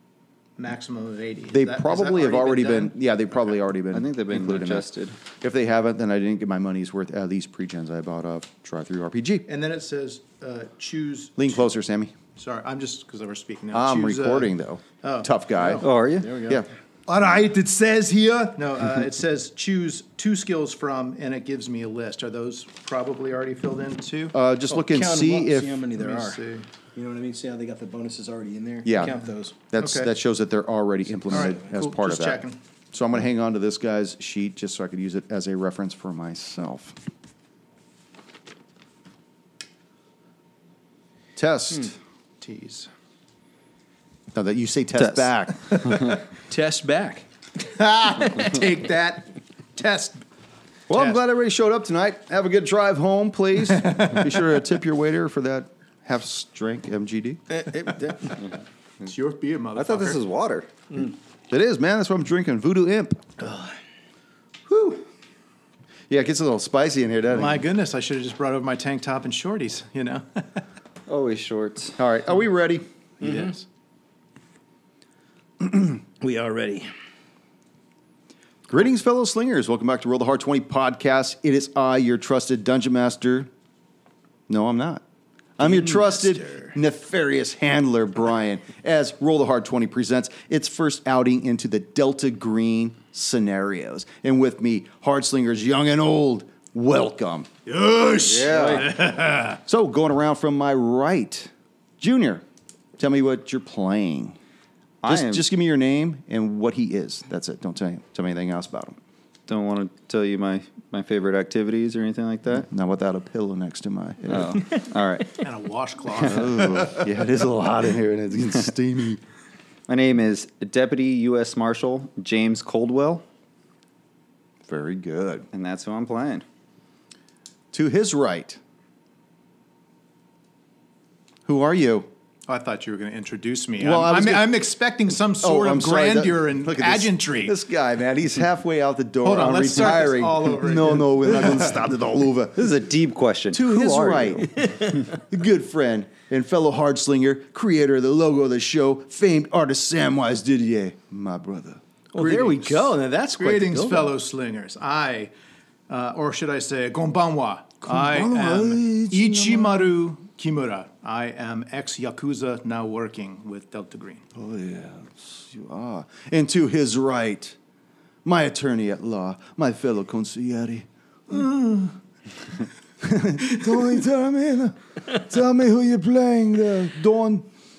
maximum of 80. Is They that- has that probably have already been, done? yeah, they've probably already been. I think they've been included in that. adjusted. If they haven't, then I didn't get my money's worth out of these pre-gens I bought off Try Through RPG. And then it says uh, choose. Lean two- closer, Sammy. Sorry, I'm just because I were speaking now. I'm Choose, uh, recording though. oh. Tough guy. Oh, are you? There we go. Yeah. All right, it says here. No, uh, it says choose two skills from, and it gives me a list. Are those probably already filled in too? Uh, just look and count 'em up, see if see how many there Let me are. see. You know what I mean? See how they got the bonuses already in there? Yeah. Count those. that's Okay. that shows that they're already implemented All right, as cool. part Just of that. checking. So I'm going to hang on to this guy's sheet just so I could use it as a reference for myself. Test. Hmm. Tease. Now that you say test, Test. back, Test back. Take that test. Well, I'm Test. glad everybody showed up tonight. Have a good drive home, please. Be sure to tip your waiter for that half drink MGD. It's your beer, motherfucker. I thought this was water. It is, man. That's what I'm drinking. Voodoo Imp. Whew. Yeah, it gets a little spicy in here, doesn't My it? goodness, I should have just brought over my tank top and shorties. You know. Always shorts. All right, Oh, are we ready? He is. We are ready. Greetings, fellow slingers. Welcome back to Roll the Hard 20 podcast. It is I, your trusted dungeon master. No, I'm not. I'm your trusted Master. nefarious handler, Brian, as Roll the Hard 20 presents its first outing into the Delta Green scenarios. And with me, Hardslingers young and old, welcome. Yeah. So, going around from my right, Junior, tell me what you're playing. I Just, am- just give me your name and what he is. That's it. Don't tell, tell me anything else about him. Don't want to tell you my, my favorite activities or anything like that. Not without a pillow next to my head. Oh, all right. and a washcloth. yeah, it is a little hot in here and it's getting steamy. My name is Deputy U.S. Marshal James Coldwell, Very good. and that's who I'm playing. To his right. Who are you? oh, I thought you were going to introduce me. Well, I'm, I was I'm, gonna- Oh, I'm expecting some sort of sorry, that- grandeur and look at this- pageantry. This, guy, man, he's halfway out the door. Hold on, I'm let's start this retiring. all over no, again. no, we're not going to start it all over. This is a deep question. To Who his are right, you? good friend and fellow hardslinger, creator of the logo of the show, famed artist Samwise Didier, my brother. Well, there we go. Oh, Now that's quite the Greetings, build-up. fellow slingers. I, uh, or should I say, Gonbanwa. I Konbanwa, am Ichimaru. Ichimaru Kimura. I am ex Yakuza now working with Delta Green. Oh, yes, you are. And to his right, my attorney at law, my fellow consigliere. Tony, tell me, tell me who you're playing there, Dawn.